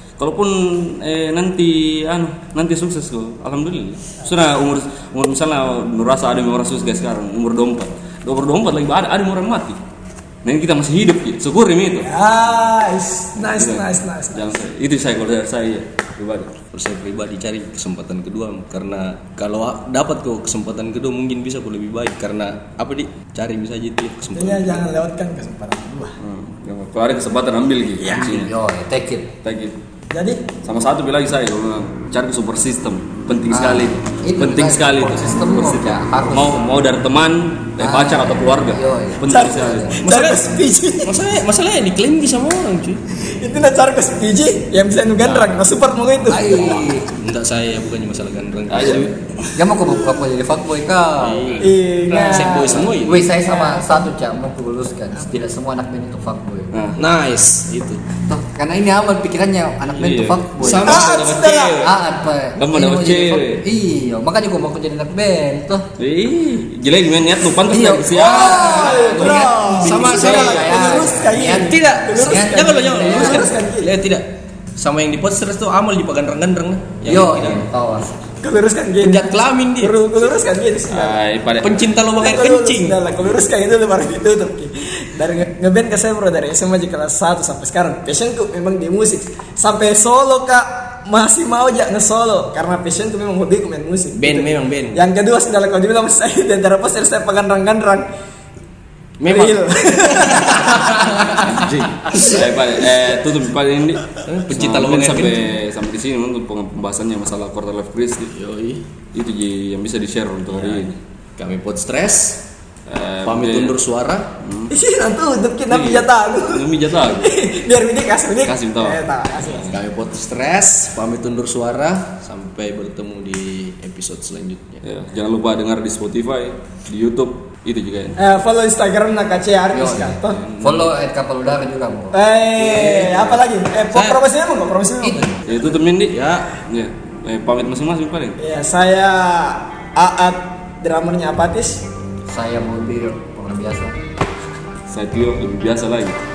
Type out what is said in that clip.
kalaupun eh, nanti anu nanti sukses kok alhamdulillah sudah umur umur misalnya merasa ada yang orang sukses kayak sekarang umur 24 umur 24 lagi ada ada yang orang mati Nah kita masih hidup gitu, syukurin itu. Nice, nice, Jangan- nice, nice. nice. jangan saya- itu saya kalau saya- saya iya, pribadi. Terus saya pribadi cari kesempatan kedua karena kalau a- dapat kok kesempatan kedua mungkin bisa kok lebih baik karena apa di cari bisa aja itu ya, Intinya kesempatan. jangan lewatkan kesempatan kedua. Hmm. yang waktu ada kesempatan ambil gitu. kuncinya. yo eh, take it Kayak gitu. Jadi Sama satu lagi saya kalau bilang, cari super system penting Ah, sekali. itu penting tadi, sekali support itu. system Support mau- system. harus. Mau mau dari teman, dari Ah, pacar atau keluarga. iya, iya. Penting cara sekali. cara sepiji Masalahnya masalahnya diklaim bisa sama orang cuy. itu nah cara sepiji yang bisa nugandrang nah support mau itu. Ayo, Enggak saya bukannya masalah gandrang. Ayo. jangan Ya, mau kau buka apa jadi fuckboy kau. Ingat. Nah, Saya boy semua iya. itu. Wih, saya sama satu cak mau aku luluskan. Tidak semua anak band itu fuckboy. Nah, Nice gitu. itu. Tuh, karena ini aman pikirannya anak band itu Iya. fuckboy. Sama Ah, sama dapat sudah. cewek. Ah, apa? Kamu Ini dapat mau jadi cewek. fuck- Iya, makanya gua mau jadi anak band tuh. Ih, jelek gue niat lu pantas Iya. nggak sih? Ah. bro. Sama Ini saya, iya. sudah ya. luruskan ini. Tidak. Luruskan. kan? Jangan lo jangan Luruskan. luruskan. Lihat tidak. sama yang di poster itu amal di gandreng-gandreng yang Yo, tidak. awas. Kau luruskan gini. Penjahat kelamin dia. Kau kau luruskan gini. sudah. Ay, Nah, pada Pencinta lubang air Kau lurus, kencing. sudah lah, kau luruskan itu udah baru ditutup. Ki. Dari nge- ngeband ke saya bro dari SMA aja kelas 1 sampai sekarang. Passionku memang di musik. Sampai solo kak masih mau aja nge-solo karena passionku memang hobiku main musik. Gitu. Band memang band. Yang kedua sudah kalau dibilang saya di antara poster saya pagandrang-gandrang. Memang. Real. anjing. eh, pada eh tutup pada ini. pencinta Nah, lubang air sampai kencing. sampai di sini untuk pembahasannya masalah quarter life crisis. Itu Ji, yang bisa di-share untuk hari ini. Kami pot stres. Eh, Ya. Pamit mungkin- undur suara. Ih, nanti untuk kita Iya. pijat aku. Nami jatah aku. Biar ini kasih ini. Kasih, tau. Eh, tau, kasih. kasih. Kami pot stres. Pamit undur suara. Sampai bertemu di episode selanjutnya. Ya, jangan lupa dengar di Spotify, di YouTube, itu juga ya. Eh, follow Instagram Nakace Artis Yo, kan. toh. Follow at kapal udara juga bro. Eh, apa lagi? Eh, po- Saya- promosi apa? kok? Promosi apa? Itu. Ya itu temen di. Ya. Ya. Eh, pamit masing-masing paling. Ya, saya Aat drummernya Apatis. Saya mobil luar biasa. Saya Tio lebih biasa lagi.